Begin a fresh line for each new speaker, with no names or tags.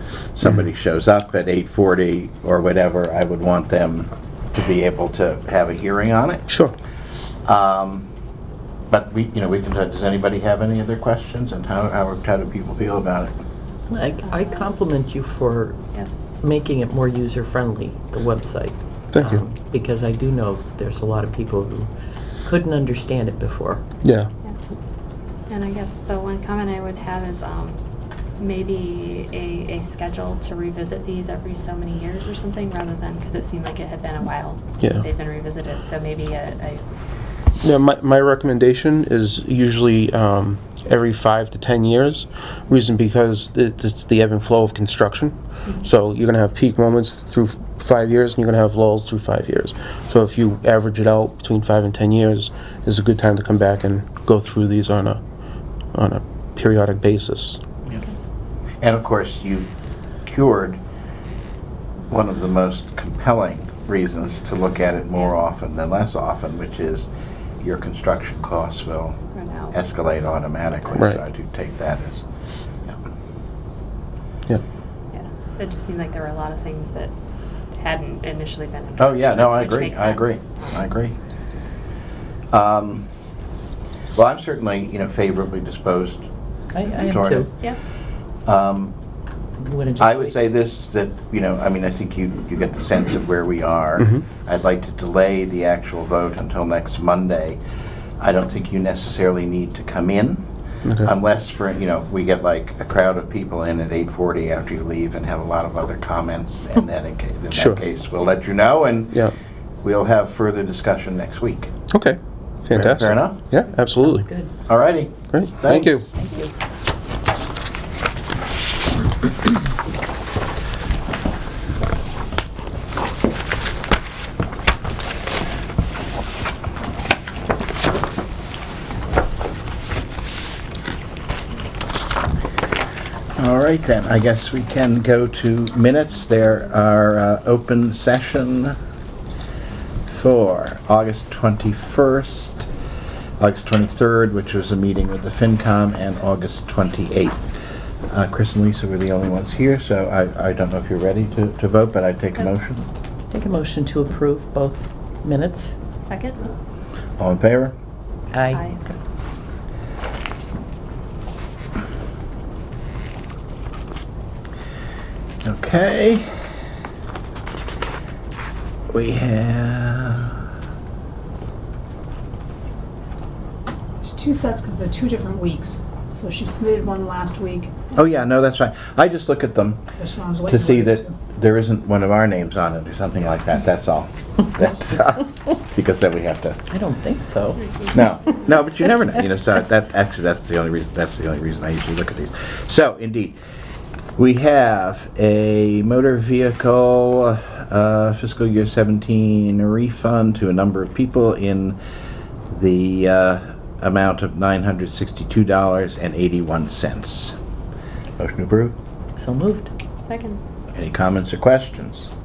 somebody shows up at eight forty or whatever, I would want them to be able to have a hearing on it. Um,
Sure.
But we, you know, we can, does anybody have any other questions, and how, how how do people feel about it?
I I compliment you for
Yes.
making it more user-friendly, the website.
Thank you.
Um, Because I do know there's a lot of people who couldn't understand it before.
Yeah.
And I guess the one comment I would have is um, maybe a, a schedule to revisit these every so many years or something, rather than, because it seemed like it had been a while
Yeah.
since they've been revisited, so maybe a, a,
Yeah, my, my recommendation is usually um, every five to 10 years. Reason because it- it's the ebb and flow of construction.
Mm-hmm.
So you're going to have peak moments through f- five years and you're going to have lulls through five years. So if you average it out between five and 10 years, is a good time to come back and go through these on a, on a periodic basis.
And of course, you cured one of the most compelling reasons to look at it more often than less often, which is your construction costs will
run out.
escalate automatically.
Right.
So I do take that as,
Yeah.
Yeah. It just seemed like there were a lot of things that hadn't initially been addressed.
oh, yeah, no, I
which
agree,
makes
I agree,
sense.
I agree. Um, Well, I'm certainly, you know, favorably disposed.
I I am
Toward
too.
Yeah,
Um,
Wanna just
I would
wait?
say this, that, you know, I mean, I think you, you get the sense of where we are.
Mhm.
I'd like to delay the actual vote until next Monday. I don't think you necessarily need to come in
Okay.
unless for, you know, we get like a crowd of people in at 8:40 after you leave and have a lot of other comments. And then in ca- in
Sure.
that case, we'll let you know and
Yeah.
we'll have further discussion next week.
Okay. Fantastic.
enough.
Yeah, absolutely.
Sounds good.
All righty.
Great. Thank you.
Thanks.
Thank you.
All right then, I guess we can go to minutes. There are uh, open session for August 21st, August 23rd, which was a meeting with the FinCom, and August 28th. Uh, Chris and Lisa were the only ones here, so I I don't know if you're ready to to vote, but I take a motion.
Take a motion to approve both minutes.
second?
All in favor?
Aye.
Okay. We have,
There's two sets because they're two different weeks. So she submitted one last week.
oh yeah, no, that's right. I just look at them.
This one I was waiting
to
for
see
these
that
two.
there isn't one of our names on it or something like that, that's all. That's, uh, because then we have to,
I don't think so.
no, no, but you never know, you know, so that, actually, that's the only reason, that's the only reason I usually look at these. So, indeed, we have a motor vehicle uh, fiscal year 17 refund to a number of people in the uh, amount of $962.81. Motion approved.
So moved.
Second.
Any comments or questions?